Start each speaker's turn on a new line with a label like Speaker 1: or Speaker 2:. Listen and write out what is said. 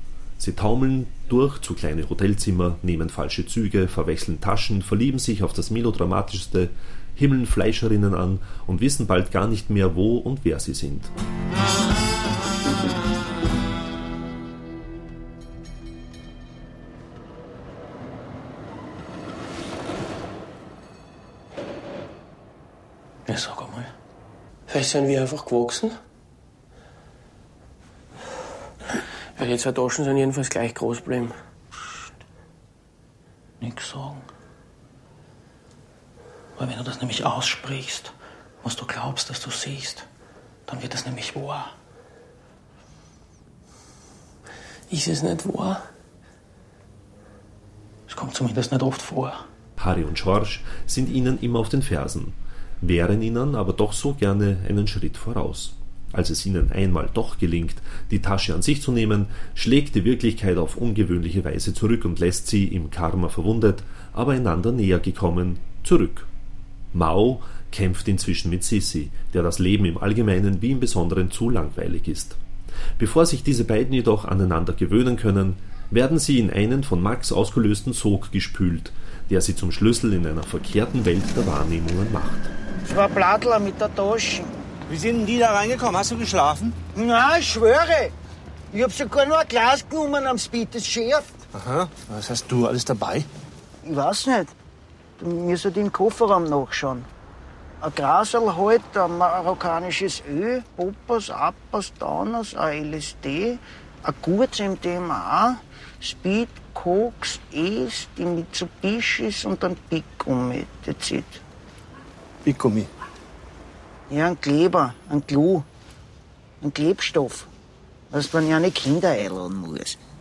Speaker 1: Sie taumeln durch zu kleine Hotelzimmer, nehmen falsche Züge, verwechseln Taschen, verlieben sich auf das melodramatischste, himmeln Fleischerinnen an und wissen bald gar nicht mehr, wo und wer sie sind.
Speaker 2: Vielleicht sind wir einfach gewachsen. Weil die zwei Taschen sind jedenfalls gleich groß geblieben.
Speaker 3: Nix sagen. Weil wenn du das nämlich aussprichst, was du glaubst, dass du siehst, dann wird das nämlich wahr.
Speaker 2: Ist es nicht wahr?
Speaker 3: Es kommt zumindest nicht oft vor.
Speaker 1: Harry und Schorsch sind ihnen immer auf den Fersen, wären ihnen aber doch so gerne einen Schritt voraus. Als es ihnen einmal doch gelingt, die Tasche an sich zu nehmen, schlägt die Wirklichkeit auf ungewöhnliche Weise zurück und lässt sie, im Karma verwundet, aber einander näher gekommen, zurück. Mao kämpft inzwischen mit Sissi, der das Leben im Allgemeinen wie im Besonderen zu langweilig ist. Bevor sich diese beiden jedoch aneinander gewöhnen können, werden sie in einen von Max ausgelösten Sog gespült, der sie zum Schlüssel in einer verkehrten Welt der Wahrnehmungen macht.
Speaker 4: Zwei Blattler mit der Tasche.
Speaker 5: Wie sind denn die da reingekommen? Hast du geschlafen?
Speaker 4: Na, ich schwöre. Ich hab sogar nur ein Glas genommen am Speed, das schärft.
Speaker 5: Aha. Was hast du alles dabei?
Speaker 4: Ich weiß nicht. Du musst halt im Kofferraum nachschauen. Ein Grasel halt, ein marokkanisches Öl, Poppers, Appers, Downers, ein LSD, ein gutes MDMA, Speed, Koks, Es, die Mitsubishis und ein Piccumi. That's it.
Speaker 5: Piccumi.
Speaker 4: Ja, ein Kleber, ein Glu, ein Klebstoff. Was man ja nicht Kinder einladen muss.